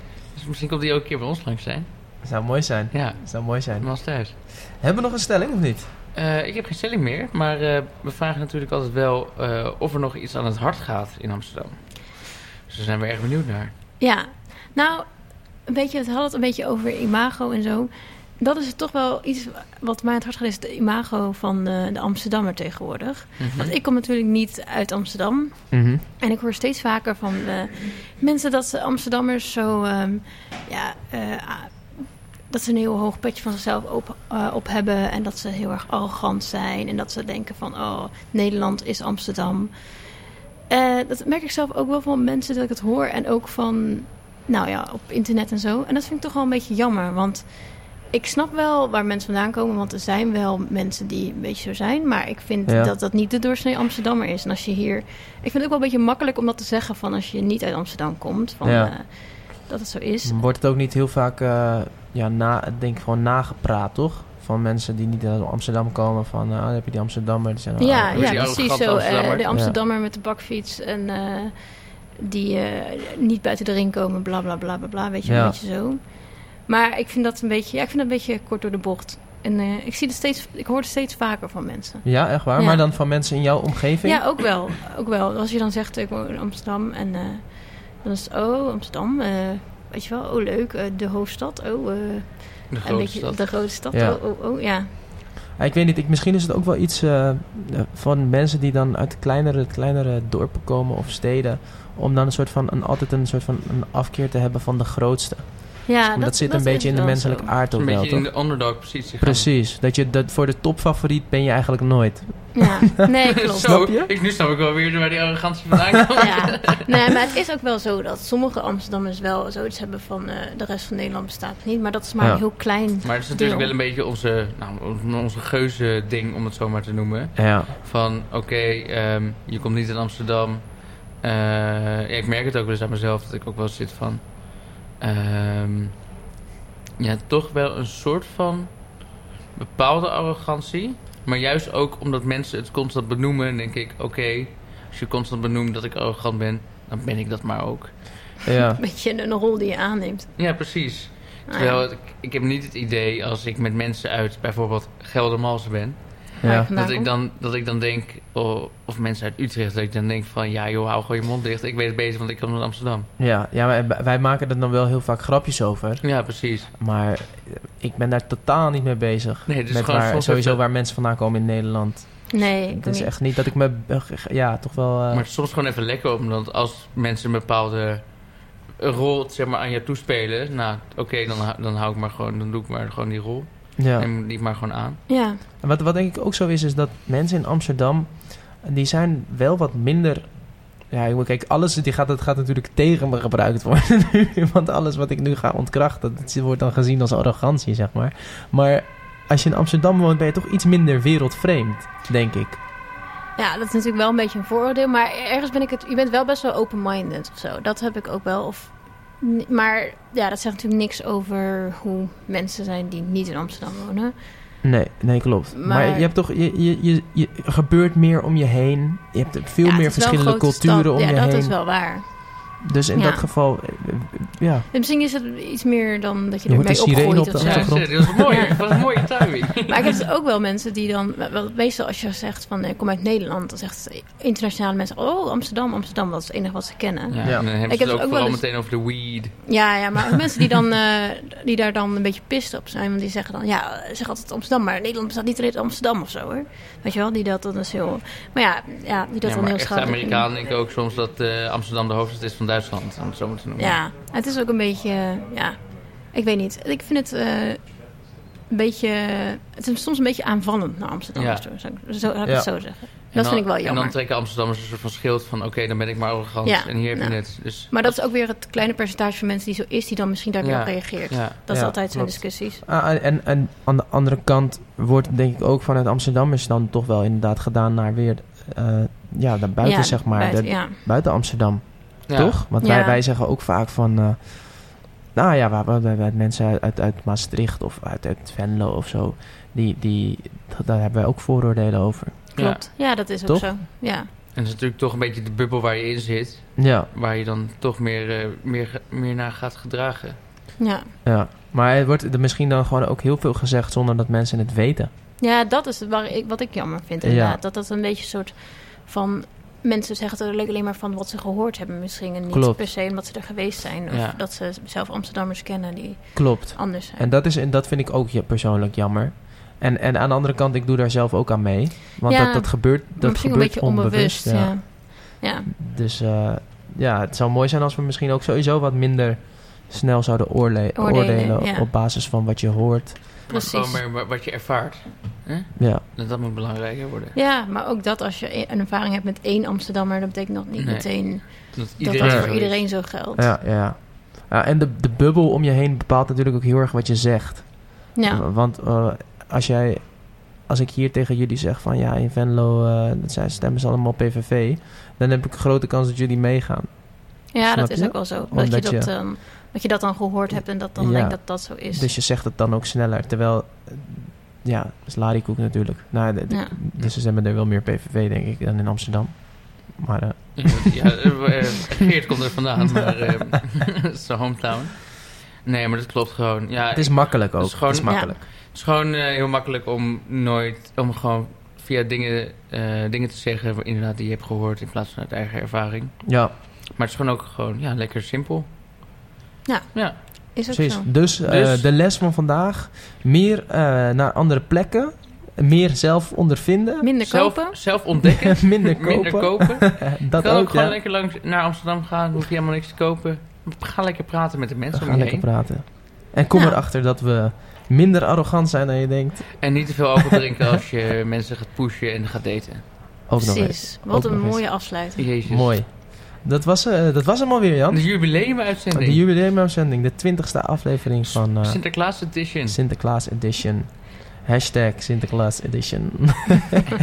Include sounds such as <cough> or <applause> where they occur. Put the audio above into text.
Dus misschien komt hij ook een keer bij ons langs zijn. Zou mooi zijn. Ja, Zou mooi zijn. Nou. was thuis. Hebben we nog een stelling of niet? Eh, ik heb geen stelling meer, maar eh, we vragen natuurlijk altijd wel eh, of er nog iets aan het hart gaat in Amsterdam. Dus daar zijn we erg benieuwd naar. Ja, nou, een beetje, het had het een beetje over imago en zo. Dat is toch wel iets wat mij het hart gaat, is de imago van eh, de Amsterdammer tegenwoordig. Want ik kom natuurlijk niet uit Amsterdam. Mhm. En ik hoor steeds vaker van eh, mensen dat ze Amsterdammers zo. ehm, ja, eh, a- dat ze een heel hoog petje van zichzelf op, eh, op hebben. En dat ze heel erg arrogant zijn. En dat ze denken van, oh, Nederland is Amsterdam. Eh, dat merk ik zelf ook wel van mensen dat ik het hoor. En ook van, nou ja, op internet en zo. En dat vind ik toch wel een beetje jammer. Want ik snap wel waar mensen vandaan komen. Want er zijn wel mensen die een beetje zo zijn. Maar ik vind Ja. dat dat niet de doorsnee Amsterdammer is. En als je hier... Ik vind het ook wel een beetje makkelijk om dat te zeggen... van als je niet uit Amsterdam komt. Van, Ja. eh, dat het zo is. Wordt het ook niet heel vaak, eh, ja, na, ik denk gewoon nagepraat, toch? Van mensen die niet uit Amsterdam komen, van, ah, dan heb je die Amsterdammer, die zijn Ah, al- Ja, Hoe is ja die precies arrogante zo. eh, Amsterdammer? de Amsterdammer met de bakfiets en eh, die eh, niet buiten de ring komen, bla bla bla bla bla. Weet je, Ja. een beetje zo. Maar ik vind dat een beetje, ja, ik vind dat een beetje kort door de bocht. En eh, ik zie het steeds, ik hoor het steeds vaker van mensen. Ja, echt waar? Ja. Maar dan van mensen in jouw omgeving? Ja, ook wel, ook wel. Als je dan zegt, ik woon in Amsterdam en eh, dan is het, oh, Amsterdam, eh, weet je wel, oh leuk, eh, de hoofdstad, oh, eh, De een grote beetje stad. de grote stad, Ja. oh, oh, oh, ja. Ja, ik weet niet, ik, misschien is het ook wel iets eh, eh, van mensen die dan uit kleinere, kleinere dorpen komen of steden. Om dan een soort van, een, altijd een soort van een afkeer te hebben van de grootste. ja dat, zit een is beetje in de wel menselijke zo. aard ook Een wel, beetje in toch? de underdog-positie gaan. Precies, dat je dat voor de topfavoriet ben je eigenlijk nooit. Ja, <laughs> nee, klopt. Zo, Snap je? Ik, nu snap ik wel weer waar die arrogantie vandaan komt. Ja, nee, maar het is ook wel zo dat sommige Amsterdammers wel zoiets hebben van eh, de rest van Nederland bestaat niet. Maar dat is maar Ja. een heel klein. Maar het is natuurlijk deel. wel een beetje onze, nou, onze geuze ding, om het zo maar te noemen. Ja, Van, oké, ehm, je komt niet in Amsterdam. Eh, ja, ik merk het ook wel eens aan mezelf, dat ik ook wel zit van... ehm, ja, toch wel een soort van bepaalde arrogantie. Maar juist ook omdat mensen het constant benoemen, denk ik... Oké, als je constant benoemt dat ik arrogant ben, dan ben ik dat maar ook. ja. Een beetje een rol die je aanneemt. Ja, precies. Ah, Terwijl ja. het- ik heb niet het idee als ik met mensen uit bijvoorbeeld Geldermalsen ben... Waar ja. ik vandaan Dat ik, kom. dan, dat ik dan denk, oh, of mensen uit Utrecht, dat ik dan denk van... ja joh, hou gewoon je mond dicht, ik weet het beter, want ik kom uit Amsterdam. Ja, ja wij, wij maken er dan wel heel vaak grapjes over. Ja, precies. Maar ik ben daar totaal niet mee bezig. Nee, dus met gewoon waar, soms sowieso even- waar mensen vandaan komen in Nederland. Nee, ik Het ook is niet. echt niet dat ik me... Ja, toch wel... eh, Maar het is soms gewoon even lekker, omdat als mensen een bepaalde een rol zeg maar, aan je toespelen. Nou, oké, dan, hou- dan hou ik maar gewoon, dan doe ik maar gewoon die rol. Ja. Neem die maar gewoon aan. Ja, En Wat, wat denk ik ook zo is, is dat mensen in Amsterdam, die zijn wel wat minder... Ja, ik moet- kijk, alles die gaat, dat gaat natuurlijk tegen me gebruikt worden <laughs> nu. Want alles wat ik nu ga ontkrachten, dat wordt dan gezien als arrogantie, zeg maar. Maar als je in Amsterdam woont, ben je toch iets minder wereldvreemd, denk ik. ja, dat is natuurlijk wel een beetje een vooroordeel. Maar ergens ben ik het... Je bent wel best wel open-minded of zo. Dat heb ik ook wel. Of, n- maar ja, dat zegt natuurlijk niks over hoe mensen zijn die niet in Amsterdam wonen. Nee, nee, klopt. Maar, Maar- je hebt toch, je, je, je, je- er gebeurt meer om je heen. Je hebt veel Ja, het meer is wel een verschillende grote culturen stad. om ja, je dat heen. is wel waar. Dus in Ja. dat geval, eh, eh, ja. En misschien is het iets meer dan dat je Je hoort ermee een sirene opgroeit op of de Ja, zo. achtergrond. dat was een mooie, dat was een <laughs> mooie timing. Maar ik heb dus ook wel mensen die dan... Wel, meestal als je zegt van eh, ik kom uit Nederland... dan zegt internationale mensen... oh, Amsterdam, Amsterdam, dat is het enige wat ze kennen. Ja, Ja. En dan hebben ze Ik heb het ook, ook wel vooral eens- meteen over de weed. Ja, ja <laughs> maar ook mensen die, dan, eh, die daar dan een beetje pist op zijn... want die zeggen dan, ja, zeg altijd Amsterdam... maar Nederland bestaat niet alleen uit Amsterdam of zo, hoor. Weet je wel, die dat dan is heel... Maar ja, ja die dat ja, dan maar heel echte schattig vinden. Amerikanen denken ook soms dat eh, Amsterdam de hoofdstad is van Duitsland. Om het zo maar te noemen. Ja, het is ook een beetje... eh, Ja, ik weet niet. Ik vind het eh, een beetje... Het is soms een beetje aanvallend naar Amsterdam. Ja. Zo, zou ik- zo laat ik Ja. het zo zeggen. En Dat dan- vind ik wel En dan jammer. trekken Amsterdammers een soort van schild van... oké, dan ben ik maar arrogant Ja, en hier heb nou. je het. Dus, Maar dat is ook weer het kleine percentage van mensen die zo is... die dan misschien daarop Ja. reageert. ja. Dat is Ja, altijd zijn klopt. discussies. Ah, en, en aan de andere kant wordt denk ik ook vanuit Amsterdam is dan toch wel inderdaad gedaan naar weer eh, ja, naar buiten, Ja, zeg maar. buiten, De- ja. buiten Amsterdam, Ja. toch? Want wij, Ja. wij zeggen ook vaak van. eh, nou ja, waar, waar, waar- waar mensen uit- uit, uit Maastricht of uit, uit Venlo of zo. Die, die, dat- daar hebben wij ook vooroordelen over. Klopt. Ja, dat is ook Toch? zo. Ja. En het is natuurlijk toch een beetje de bubbel waar je in zit... Ja, waar je dan toch meer, eh, meer, ge- meer naar gaat gedragen. Ja. ja. Maar er wordt er misschien dan gewoon ook heel veel gezegd zonder dat mensen het weten. ja, dat is het waar ik, wat ik jammer vind Ja. inderdaad. Dat dat een beetje een soort van... Mensen zeggen het eigenlijk alleen maar van wat ze gehoord hebben misschien... en niet Klopt. per se omdat ze er geweest zijn... of Ja. dat ze zelf Amsterdammers kennen die Klopt. anders zijn. En dat, is, en dat vind ik ook ja, persoonlijk jammer. En, en aan de andere kant, ik doe daar zelf ook aan mee. Want Ja, dat, dat gebeurt, Maar dat misschien gebeurt een beetje onbewust. onbewust, ja. ja. Ja. Dus eh, ja, het zou mooi zijn als we misschien ook sowieso wat minder snel zouden oorle- Oordelen, oordelen ja. op basis van wat je hoort. Precies. Maar gewoon meer wa- wat je ervaart. Ja, Dat, dat moet belangrijker worden. ja, maar ook dat als je een ervaring hebt met één Amsterdammer... dat betekent nog niet Nee. meteen Dat dat iedereen dat zo voor is. iedereen zo geldt. ja, ja. Ja, en de, de bubbel om je heen bepaalt natuurlijk ook heel erg wat je zegt. Ja. W- Want eh, als jij, als ik hier tegen jullie zeg van ja, in Venlo eh, dat zijn stemmen ze allemaal PVV, dan heb ik een grote kans dat jullie meegaan. Ja, Snap dat is je? ook wel zo. Dat je Omdat dat, je- dan, dat je dat dan gehoord hebt en dat dan Ja. denkt dat dat zo is. Dus je zegt het dan ook sneller. Terwijl, eh, ja, dat is Larikoek natuurlijk. Nou, de- de- Ja. Dus ze hebben er wel meer PVV, denk ik, dan in Amsterdam. Maar eh, <laughs> Ja, eh, eh, Geert komt er vandaan, maar eh, <laughs> het is zijn hometown. Nee, maar dat klopt gewoon. Ja, het is makkelijk ook. Het is gewoon- het is makkelijk. Het is gewoon eh, heel makkelijk om nooit, om gewoon via dingen, eh, dingen te zeggen wa- inderdaad die je hebt gehoord in plaats van uit eigen ervaring. Ja, Maar het is gewoon ook gewoon, ja, lekker simpel. Ja. Ja, is ook precies. zo. Dus, eh, Dus- de les van vandaag. Meer eh, naar andere plekken. Meer zelf ondervinden. Minder zelf, kopen. zelf ontdekken. <laughs> Minder kopen. Minder kopen. <laughs> Je eh, Dat kan ook ook, gewoon ja. lekker langs naar Amsterdam gaan, hoef je helemaal niks te kopen. Ga lekker praten met de We mensen om gaan je lekker heen. praten. En kom Nou. erachter dat we minder arrogant zijn dan je denkt. En niet te veel <laughs> alcohol drinken als je mensen gaat pushen en gaat daten. Ook nog eens. Precies. Wat Ook een nog eens. mooie afsluiting. Jezus. Mooi. Dat was, eh, dat was hem alweer, Jan. De De jubileumuitzending. jubileumuitzending, de twintigste aflevering van eh, Sinterklaas <laughs> edition. Sinterklaas Edition. Hashtag Sinterklaas Edition.